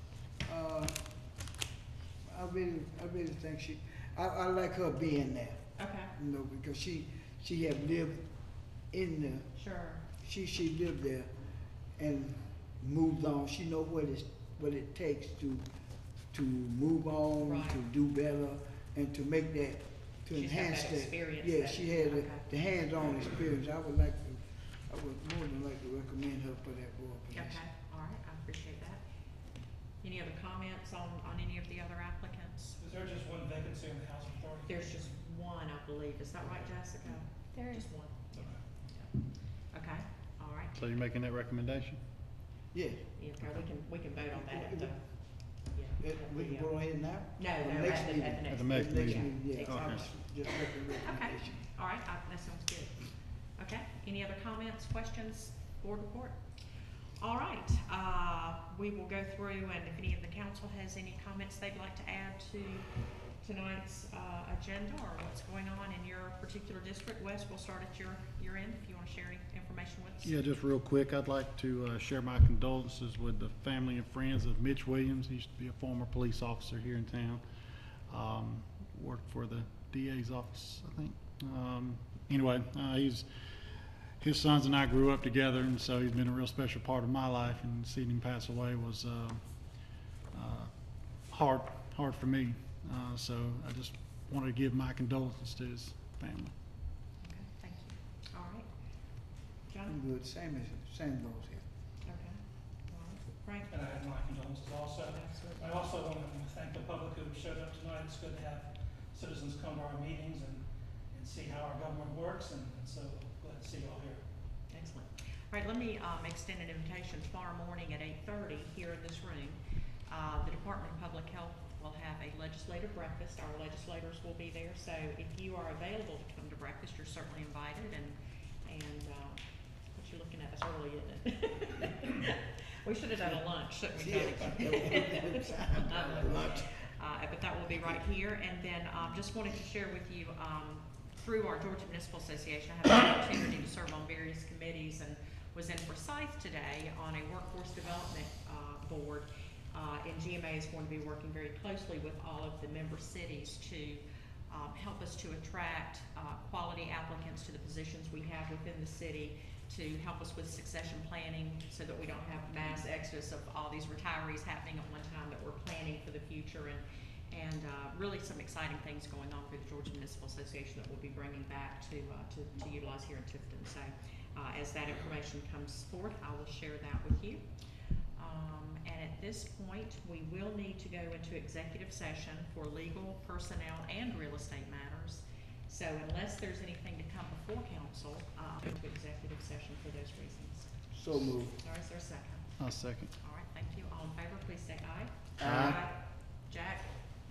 uh, I really, I really think she, I, I like her being there, Okay, you know, because she, she have lived in the, sure, she, she lived there and moved on. She know what it's, what it takes to, to move on, Right. to do better, and to make that, to She's got that enhance that. experience Yeah, that- she had the, okay. the hands-on experience. I would like to, I would more than like to recommend her for that board okay, position. all right, I appreciate that. Any other comments on, on any of the other applicants? Is there just one vacancy on the housing authority? There's just one, I believe, is that right, Jessica? There is, Just one, Okay. okay, all right, So you're making that recommendation? Yeah. yeah, okay, we can, we can vote on that at the, yeah. It, at we the, can uh, go ahead now? No, Or no, next at the, meeting? at the next. At the next Next meeting. meeting, yeah, I Okay. was just making a recommendation. All right, I- that sounds good. Okay, any other comments, questions, board report? All right, uh, we will go through and if any of the council has any comments they'd like to add to tonight's, uh, agenda or what's going on in your particular district. Wes, we'll start at your, your end if you wanna share any information with us. Yeah, just real quick, I'd like to uh, share my condolences with the family and friends of Mitch Williams. He used to be a former police officer here in town. Um, Worked for the DA's office, I think. Um, Anyway, uh, he's, his sons and I grew up together, and so he's been a real special part of my life, and seeing him pass away was uh, uh, hard, hard for me. Uh, So I just wanted to give my condolences to his family. Okay, thank you. All right. I'm John, good, same as, same goes here. okay. All right. Frank? And I have my condolences also. Absolutely. I also want to thank the public who showed up tonight. It's good to have citizens come to our meetings and, and see how our government works, and and so glad to see y'all here. Excellent. All right, let me um, extend an invitation tomorrow morning at eight-thirty here in this room. Uh, The Department of Public Health will have a legislative breakfast. Our legislators will be there, so if you are available to come to breakfast, you're certainly invited. And, and uh, what you looking at, it's early, isn't it? We should have done a lunch, shouldn't we, Johnny? Lunch. Uh, but that will be right here. And then, um, just wanted to share with you, um, through our Georgia Municipal Association, I have the opportunity to serve on various committees and was in Forsyth today on a workforce development, uh, board. Uh, and GMA is going to be working very closely with all of the member cities to, um, help us to attract, uh, quality applicants to the positions we have within the city to help us with succession planning so that we don't have mass exodus of all these retirees happening at one time that we're planning for the future and, and uh, really some exciting things going on through the Georgia Municipal Association that we'll be bringing back to, uh, to, to utilize here in Tifton. So uh, as that information comes forth, I will share that with you. Um, and at this point, we will need to go into executive session for legal, personnel, and real estate matters. So unless there's anything to come before council, uh, I'll go to executive session for those reasons. So moved. All right, is there a second? i second. All right, thank you. All in favor, please say aye. Aye. Aye. Jack?